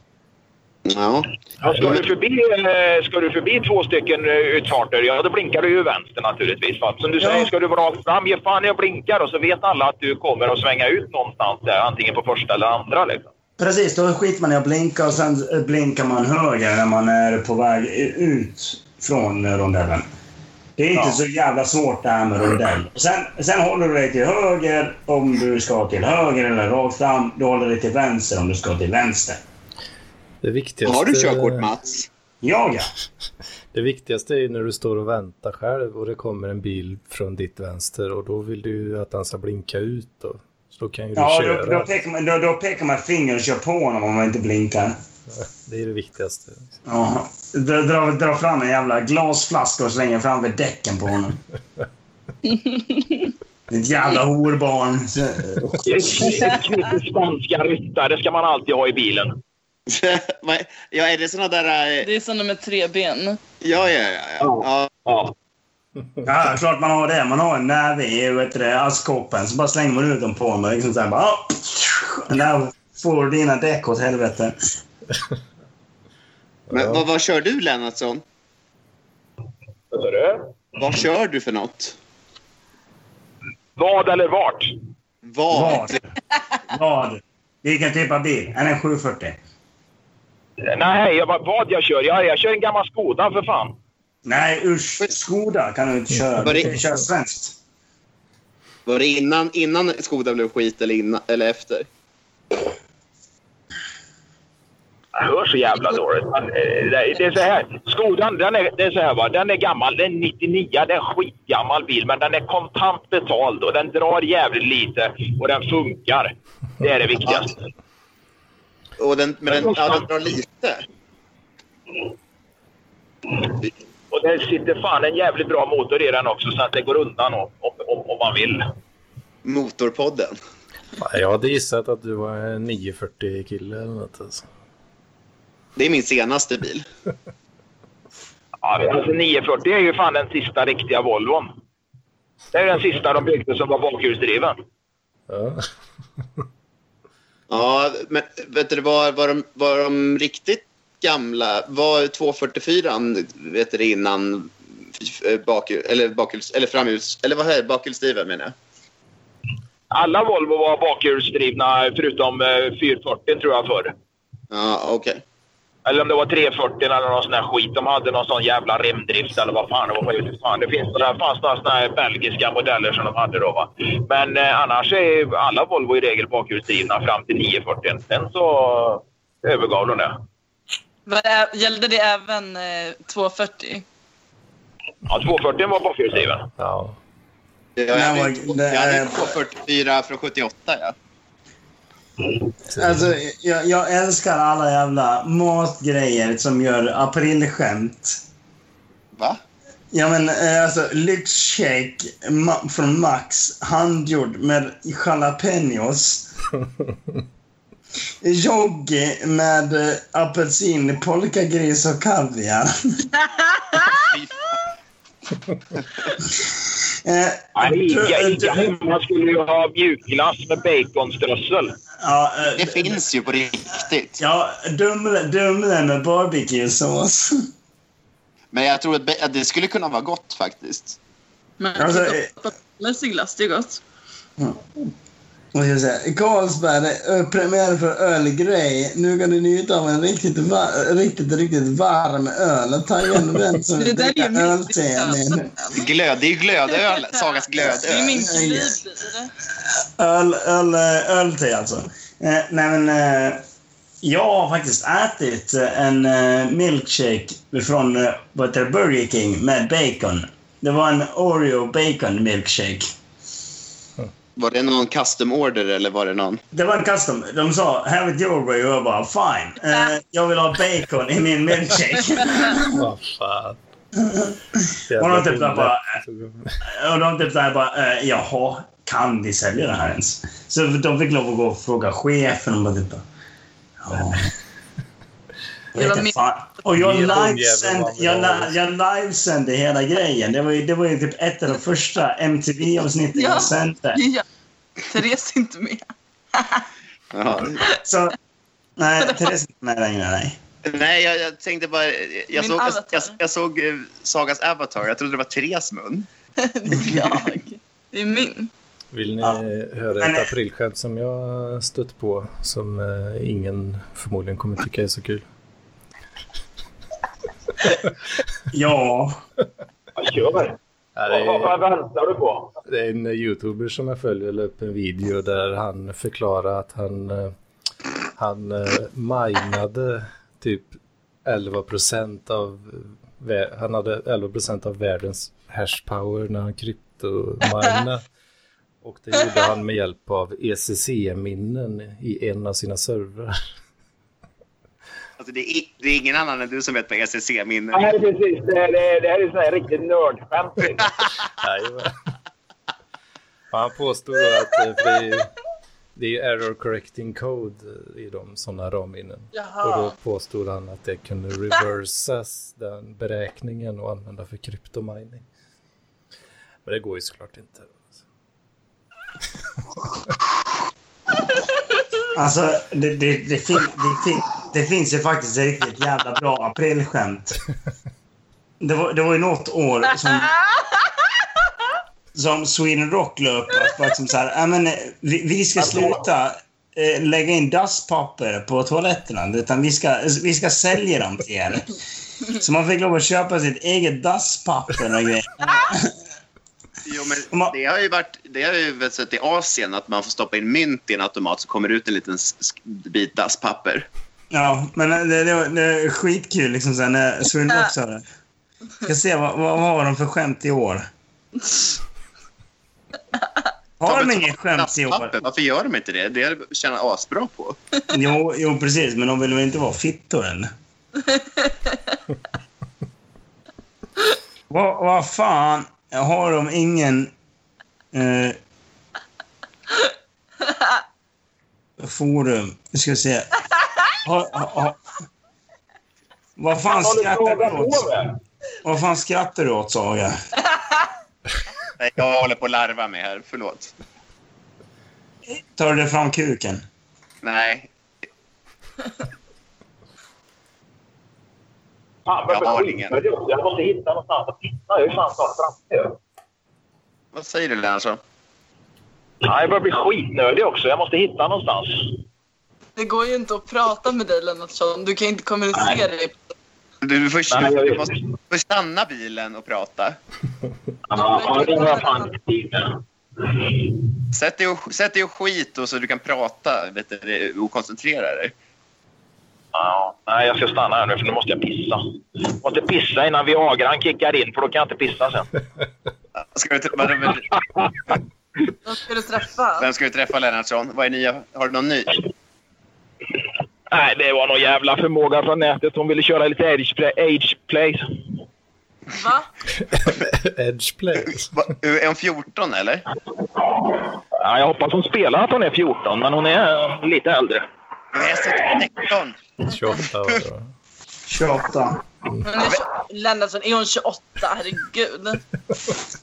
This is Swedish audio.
Ja. Ja, ska, du förbi, eh, ska du förbi två stycken eh, utfarter, ja då blinkar du ju vänster naturligtvis. Va? Som du Ja. säger, ska du vara rakt fram, ge fan jag blinkar och så vet alla att du kommer att svänga ut någonstans där, antingen på första eller andra. Liksom. Precis, då skiter man i att blinka och sen eh, blinkar man höger när man är på väg ut från eh, rondellen. Det är inte Ja. så jävla svårt det här med rondell. Och Sen, sen håller du dig till höger om du ska till höger eller rakt fram. Du håller dig till vänster om du ska till vänster. Det viktigaste... Har du körkort, Mats? Jag ja. Det viktigaste är ju när du står och väntar själv och det kommer en bil från ditt vänster och då vill du ju att han ska blinka ut då. Så då kan ju du ja köra. då, då, pekar man, då, då pekar man finger och kör på honom om man inte blinkar. Det är det viktigaste. Ja. Dra, dra, dra fram en jävla glasflaska och slänger framför däcken på honom. Ditt jävla horbarn. Så- Ett knippe spanska ryttare ska man alltid ha i bilen. Vad- ja, är det såna där... eh, Det är sådana med tre ben. Ja, ja, ja. ja. ja. Ja. Ja, klart man har det. Man har en näve i vet du det, askkoppen, så bara slänger man ut dem på dem. och Liksom så här, bara, ah, pff, en näve. får dina däck åt helvete. Men vad, vad kör du, Lennartsson? Vad sa du? Vad kör du för något? Vad eller vart? Vad? Vad? Vad? Vilken typ av bil? Är den 740? Nej, jag bara, vad jag kör? Jag, jag kör en gammal Skoda för fan. Nej, usch. Skoda kan du inte köra. Du kan ju köra svenskt. Var det innan, innan Skoda blev skit eller, innan, eller efter? Jag hör så jävla dåligt. Men, eh, det det är så här. Skodan, den är, det är så här va. Den är gammal. Den är 99. Det är en skitgammal bil. Men den är kontant betald och den drar jävligt lite. Och den funkar. Det är det viktigaste. Och den, men den, ja, den drar lite. Och det sitter fan en jävligt bra motor i den också så att det går undan om, om, om, om man vill. Motorpodden. Fan, Jag hade gissat att du var en 940-kille eller något. Alltså. Det är min senaste bil. Ja, alltså 940 är ju fan den sista riktiga Volvon. Det är ju den sista de byggde som var bakhjulsdriven. Ja. Ja, men vet du, var, var, de, var de riktigt gamla? Var 244 vet du, innan eh, bakhjul, eller bakhjuls, eller framhjuls, eller vad är det? bakhjulsdriven menar jag? Alla Volvo var bakhjulsdrivna förutom eh, 440 tror jag förr. Ja, okej. Eller om det var 340 eller någon sån här skit. De hade någon sån jävla remdrift eller vad fan det var. Jag vet inte Fan, det finns några, fanns några såna här belgiska modeller som de hade då. Va? Men eh, annars är alla Volvo i regel bakhjulsdrivna fram till 940. Sen så övergav de det. Vad är, gällde det även eh, 240? Ja, 240 var bakhjulsdriven. ja. Jag hade Nej, en- det jag hade är- en 244 från 78, ja. Alltså, jag, jag älskar alla jävla matgrejer som gör aprilskämt. Va? Ja, men eh, alltså lyxshake ma- från Max, handgjord med jalapenos. Joggi med eh, apelsin, polkagris och kaviar. Fy fan. Eh, Nej, du- Ica, du- Ica hemma skulle ju ha mjukglass med baconströssel. Ja, eh, Det finns ju på riktigt. ja Dumle, dumle med barbecuesås. Men jag tror att be- att det skulle kunna vara gott faktiskt. Men Alltså, alltså, glass, det är gott. Vad ska jag säga? Carlsberg, eh, premiär för ölgrej. Nu kan du njuta av en riktigt, va- riktigt, riktigt varm öl. Ta igen den som Det vill där är dricka ju min öltening. Glöd, det är ju glödöl. Sagas Det är min glödöl. glidbil. Öl, öl, eh, ölte alltså. Eh, nej men, eh, jag har faktiskt ätit eh, en eh, milkshake från eh, vad heter det, Burger King med bacon. Det var en Oreo bacon milkshake. Var det någon custom order eller var det någon? Det var en custom. De sa “Have it your way” och jag bara “Fine”. Eh, jag vill ha bacon i min milkshake. Vad fan. Var det typ där bara- Tog- Och de typ såhär bara, eh, jaha, kan vi sälja det här ens? Så de fick lov att gå och fråga chefen och bara typ, ja. Det Jag var vet min- inte fan. Och jag Min livesände hundjävel jag, var li- jag livesände hela grejen. Det var ju, det var ju typ ett av de första MTV-avsnitten Ja. jag sände. Ja. Therese är inte med. Jaha. Så, nej, Therese är inte med längre, nej. Nej, jag, jag tänkte bara... Jag Min såg, jag, avatar. jag, jag såg eh, Sagas Avatar. Jag trodde det var Therese mun. Det är jag. Det är min. Vill ni Ja. höra Men- ett aprilskämt som jag stött på som eh, ingen förmodligen kommer tycka är så kul? Ja. Vad kör? Ja, det, Vad vad- är, vad väntar du på? det är en youtuber som jag följer la upp en video där han förklarar att han, eh, han eh, minade typ 11 procent av eh, vä- han hade 11 procent av världens hashpower när han kryptominade. Och det gjorde han med hjälp av ECC-minnen i en av sina servrar. Alltså, det, är, det är ingen annan än du som vet vad E ECC-minnen Det här är precis. Det, här- det, här- det här är sån här riktigt nördskämt. Jajamän. Ja, Han påstår då att eh, för det är, det är error correcting code eh, i de sådana ramminnen. Och då Jaha. påstod han att det kunde reversas den beräkningen och använda för kryptomining. Men det går ju såklart inte. Alltså, det, det, det, fin, det, fin, det finns ju faktiskt ett riktigt jävla bra aprilskämt. Det var, det var ju något år som, som Sweden Rock la upp. Att liksom så här, "Ja, men, eh, vi, vi ska sluta eh, lägga in dasspapper på toaletterna. Utan vi ska, vi ska sälja dem till er. Så man fick lov att köpa sitt eget dasspapper och grejer. Jo, men det har ju varit, det har ju väl sett i Asien att man får stoppa in mynt i en automat så kommer det ut en liten s- s- bit dasspapper. Ja, men det, det, var- det är skitkul liksom sen när Sweden Rock sa det. Ska se vad, vad har de för skämt i år. Har de inget skämt i år? Dasspapper, Varför gör de inte det? Det tjänar jag asbra på. Jo, jo, precis. Men de vill väl inte vara fittor än? Vad vad fan har de ingen... Eh, forum. Nu ska vi se. Har- har- har- Vad fan skrattar du åt? med? Vad fan skrattar du åt, Saga? Nej, jag håller på att larva mig här. Förlåt. Tar du fram kuken? Nej. Fan, vad Jag har skit. ingen. Jag måste hitta någonstans att titta. Jag är fan snart framme. Vad säger du, Lennartsson? Ja, jag börjar bli skitnödig också. Jag måste hitta någonstans. Det går ju inte att prata med dig Lennartsson. Du kan inte kommunicera. i- Du får, Nej, jag du vet måste inte. du får stanna bilen och prata. Ja, ja, det var fan i tiden. Sätt dig och, sätt dig och skit och så du kan prata vet du, och koncentrera dig. Ja, nej, jag ska stanna här nu för nu måste jag pissa. Måste pissa innan Viagran kickar in för då kan jag inte pissa sen. Ska vi, tr- vem- Vem ska du träffa? vem ska vi träffa, Lennartsson? Vad är nya? Har du någon ny? Nej, det var någon jävla förmåga från nätet. Hon ville köra lite age play. Age play. Va? Edge play. Va, är hon 14, eller? Ja, jag hoppas hon spelar att hon är 14, men hon är eh, lite äldre. Nej, jag sätter 19. 28 var det då. 28. Hon är tjo- Lennartsson, är hon 28? Herregud.